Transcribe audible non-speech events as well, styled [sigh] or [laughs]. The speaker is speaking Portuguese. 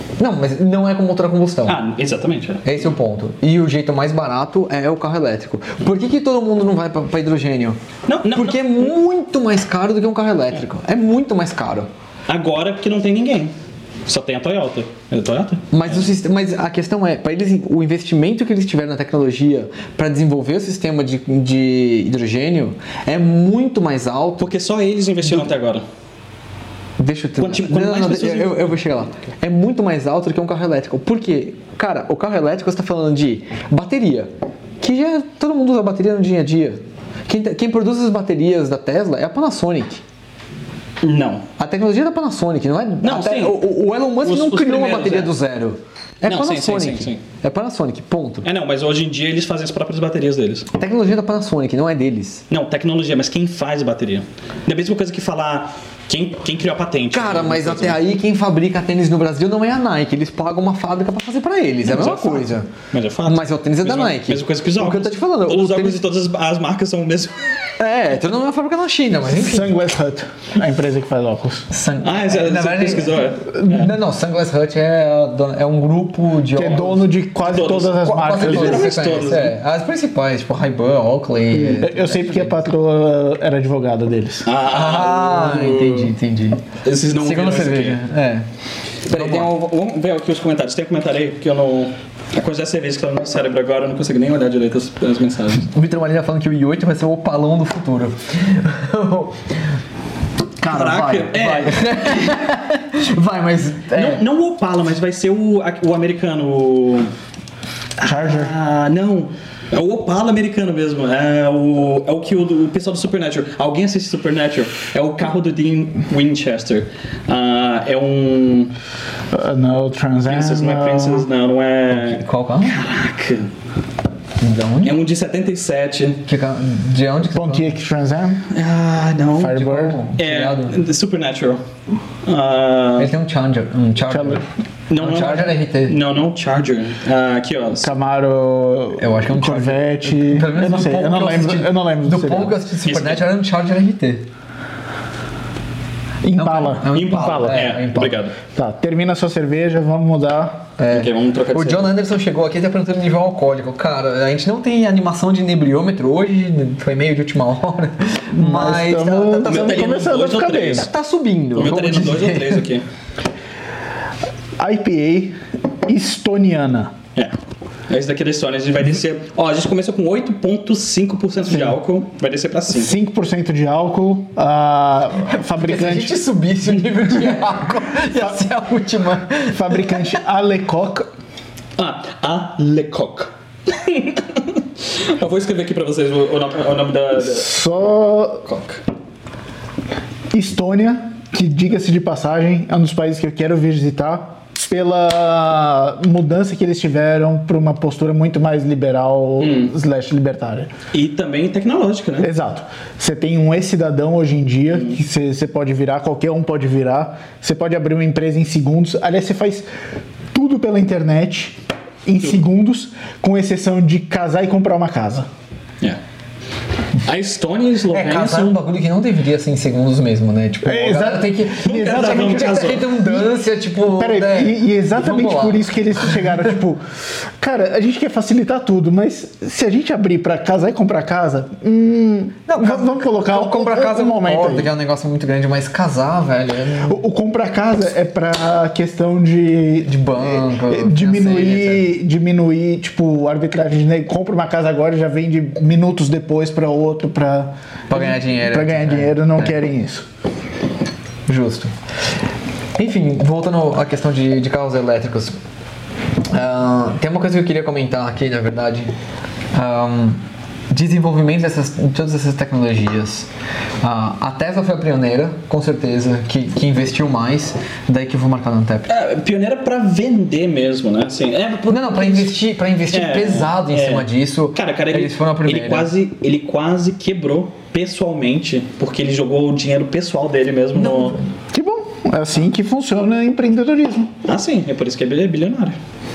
Não, mas não é com motor a combustão. Ah, exatamente. é. Esse é o ponto. E o jeito mais barato é o carro elétrico. Por que, que todo mundo não vai pra pra hidrogênio? Não, não, Porque é muito mais caro do que um carro elétrico. É muito mais caro. Agora porque não tem ninguém. Só tem a Toyota. É da Toyota? Mas, o sistema, mas a questão é, para eles, o investimento que eles tiveram na tecnologia para desenvolver o sistema de, de hidrogênio é muito mais alto. Porque só eles investiram até agora. Deixa eu te... Quanto- quanto mais pessoas eu, eu vou chegar lá. É muito mais alto do que um carro elétrico. Por quê? Cara, o carro elétrico você tá falando de bateria. Que já todo mundo usa bateria no dia a dia. Quem, te- quem produz as baterias da Tesla é a Panasonic. Não. A tecnologia é da Panasonic, não é? Não, Até- sim. o- o, o Elon Musk Os- não os criou uma primeiros, bateria é. do zero. É Não, sim, sim, Panasonic. sim, sim. É Panasonic, ponto. É não, mas hoje em dia eles fazem as próprias baterias deles. A tecnologia é da Panasonic, não é deles. Não, tecnologia, mas quem faz bateria? É a mesma coisa que falar quem, quem criou a patente. Cara, Né? mas até aí quem fabrica tênis no Brasil não é a Nike. Eles pagam uma fábrica pra fazer pra eles. É a Mas mesma é fato. coisa. Mas é fato. Mas o tênis é da Mesma- Nike. Mesma coisa que os É óculos. O que eu tô te falando. Todos os o óculos tênis... e todas as, as marcas são o [laughs] mesmo. É, então não é uma fábrica na China, mas enfim. Sunglass Hut, é a empresa que faz óculos. Sun- [laughs] Ah, você, na você verdade- pesquisou? é. Não, não. Sunglass Hut é, a dona- é um grupo de Que é óculos. dono de quase Todas. todas as Qua- quase marcas. todas deles. você Todas, conhece, é. As principais, tipo Ray-Ban, [laughs] Oakley. Eu- Eu sei é, porque a patroa era advogada deles. Ah, entendi, entendi. Esses não Segunda viram isso cerveja. É. aqui. Peraí, tem um, vamos ver aqui os comentários. Tem um comentário aí que eu não. A coisa da cerveja que tá no meu cérebro agora, eu não consigo nem olhar direito as, as mensagens. O Vitor Maria falando que o i8 vai ser o opalão do futuro. [laughs] Cara, vai, é. vai. Vai, mas. é. Não, não o Opala, mas vai ser o, a- o americano. o- Charger. Ah, não. É o Opala americano mesmo. É o, é o que o, do- o pessoal do Supernatural. Alguém assiste Supernatural? É o carro do Dean Winchester. Ah, é um. Uh, no Trans Am. Princess, não é no- Princess, não, não é. Qual carro? Caraca. De onde? É um de 77. Que carro? De onde que você Pontiac Trans Am. Ah, não. De qual Firebird. seriado? É, Supernatural. Ah, Ele tem um Challenger. Um Charger. não, é um não, Charger RT. não, não, Charger. Ah, aqui, ó. Camaro. Eu acho que é um Corvette. Pelo menos do Eu não sei, pouco eu não que lembro. assisti- Eu não lembro Do seriado. pouco que eu assisti de Isso Supernatural era um Charger RT. Impala. É um Impala. É, É, um Impala. obrigado. Tá, termina a sua cerveja, vamos mudar. Ok, vamos é trocar de É. O John cerveja. Anderson chegou aqui e tá perguntando nível alcoólico. Cara, a gente não tem animação de nebriômetro hoje, foi meio de última hora, mas tá, estamos- tá- tá- meu tá- começando a dois ou ficar bem. três. tá subindo. O meu tá vamos de dois ou dizer. três aqui. IPA estoniana. É. Esse daqui da Estônia, a gente vai descer. Ó, a gente começou com 8,5% de álcool, vai descer pra 5. 5% de álcool. ah, Se [laughs] a gente fabricante, subisse o nível de álcool, ia ser a última. fabricante Alecoque. Ah, a Lecoq. [laughs] Eu vou escrever aqui pra vocês o, o nome, o nome da, da Só Coca. Estônia, que diga-se de passagem, é um dos países que eu quero visitar pela mudança que eles tiveram para uma postura muito mais liberal slash libertária. E também tecnológica, né? Exato. Você tem um e-cidadão hoje em dia, que você você pode virar, qualquer um pode virar. Você pode abrir uma empresa em segundos. Aliás, você faz tudo pela internet em segundos, com exceção de casar e comprar uma casa. É. A Estônia e a É, Eslovênia casar é um são. bagulho que não deveria ser em segundos mesmo, né? Tipo, É, a galera exato. tem que. Não, Tinha cara, que vamos ter essa casar. redundância, tipo. Peraí, né? e, e exatamente Vamos lá. por isso que eles chegaram, tipo, cara, a gente quer facilitar tudo, mas se a gente abrir pra casar e comprar casa, hum, Não, va- casa- vamos colocar Então, comprar casa é um momento. aí. que é um negócio muito grande, mas casar, velho. é- O, o comprar casa é pra questão de. De banco, é. é, é, financeiro, diminuir, diminuir, tipo, arbitragem. Né? Compra uma casa agora e já vende minutos depois pra outro, pra. Pra ganhar dinheiro. Pra ganhar É, dinheiro, não é. querem isso. Justo. Enfim, voltando à questão de, de carros elétricos. Ah, tem uma coisa que eu queria comentar aqui, na verdade. Ahm, desenvolvimento dessas, de todas essas tecnologias. Ah, a Tesla foi a pioneira, com certeza, que, que investiu mais. Daí que eu vou marcar no TEP. É, pioneira pra vender mesmo, né? Assim, é, Não, não, pra investir, pra investir É, pesado em é. cima disso. Cara, cara, ele, eles foram a primeira. ele quase, ele quase quebrou pessoalmente, porque ele jogou o dinheiro pessoal dele mesmo no. Que bom. É assim que funciona o empreendedorismo. Ah, sim, é por isso que ele é bilionário.